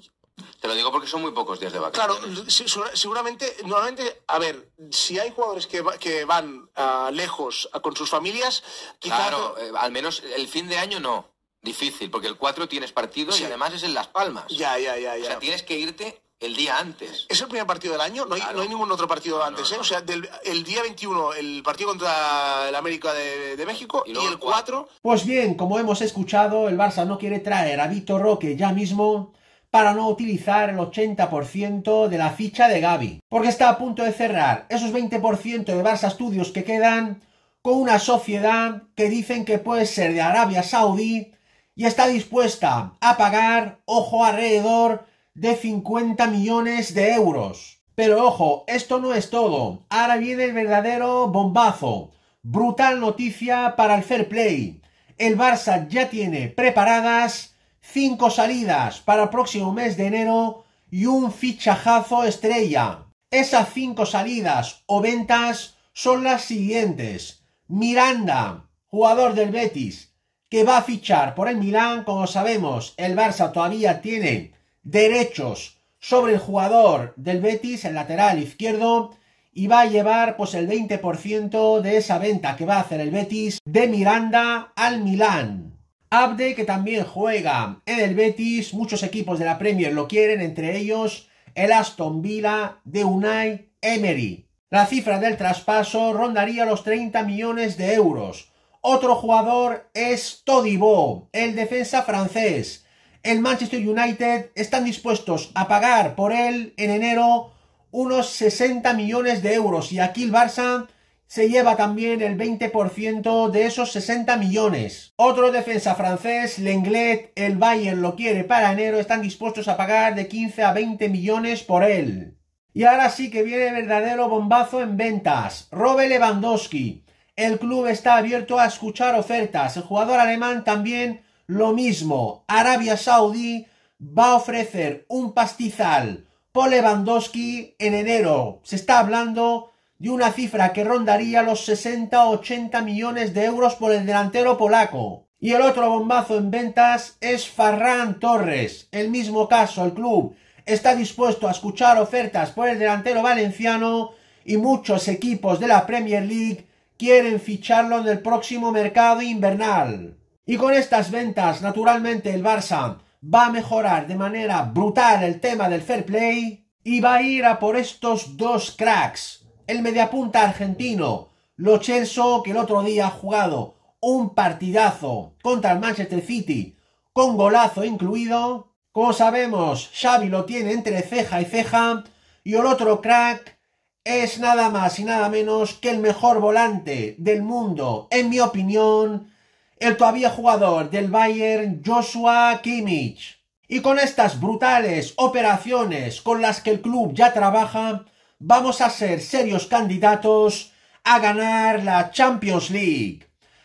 Te lo digo porque son muy pocos días de Claro, vacaciones. sí, segura- seguramente, normalmente, a ver, si hay jugadores que, va- que van ah, lejos ah, con sus familias, quizás... Claro, eh, al menos el fin de año no. Difícil, porque el 4 tienes partido Sí. y además es en Las Palmas. Ya, ya, ya, O ya. sea, tienes que irte el día antes. Es el primer partido del año, no hay, Claro. no hay ningún otro partido No, antes, no, ¿eh? no. O sea, del, el día 21 el partido contra el América de, de México Y el el cuatro. 4 Pues bien, como hemos escuchado, el Barça no quiere traer a Víctor Roque ya mismo para no utilizar el 80% de la ficha de Gaby, porque está a punto de cerrar esos 20% de Barça Studios que quedan con una sociedad que dicen que puede ser de Arabia Saudí y está dispuesta a pagar, ojo, alrededor de 50 millones de euros. Pero ojo, esto no es todo. Ahora viene el verdadero bombazo. Brutal noticia para el fair play. El Barça ya tiene preparadas cinco salidas para el próximo mes de enero y un fichajazo estrella. Esas cinco salidas o ventas son las siguientes. Miranda, jugador del Betis, que va a fichar por el Milán, como sabemos, el Barça todavía tiene derechos sobre el jugador del Betis, el lateral izquierdo, y va a llevar pues el 20% de esa venta que va a hacer el Betis de Miranda al Milán. Abde, que también juega en el Betis, muchos equipos de la Premier lo quieren, entre ellos el Aston Villa de Unai Emery. La cifra del traspaso rondaría los 30 millones de euros. Otro jugador es Todibo, el defensa francés. El Manchester United están dispuestos a pagar por él en enero unos 60 millones de euros y aquí el Barça se lleva también el 20% de esos 60 millones. Otro defensa francés, Lenglet, el Bayern lo quiere para enero, están dispuestos a pagar de 15 a 20 millones por él. Y ahora sí que viene verdadero bombazo en ventas. Robert Lewandowski. El club está abierto a escuchar ofertas. El jugador alemán también lo mismo. Arabia Saudí va a ofrecer un pastizal por Lewandowski en enero. Se está hablando de una cifra que rondaría los 60 o 80 millones de euros por el delantero polaco. Y el otro bombazo en ventas es Farran Torres. El mismo caso, el club está dispuesto a escuchar ofertas por el delantero valenciano y muchos equipos de la Premier League quieren ficharlo en el próximo mercado invernal. Y con estas ventas, naturalmente, el Barça va a mejorar de manera brutal el tema del fair play y va a ir a por estos dos cracks. El mediapunta argentino, Lo Celso, que el otro día ha jugado un partidazo contra el Manchester City, con golazo incluido. Como sabemos, Xavi lo tiene entre ceja y ceja, y el otro crack es nada más y nada menos que el mejor volante del mundo, en mi opinión, el todavía jugador del Bayern Joshua Kimmich. Y con estas brutales operaciones con las que el club ya trabaja, vamos a ser serios candidatos a ganar la Champions League.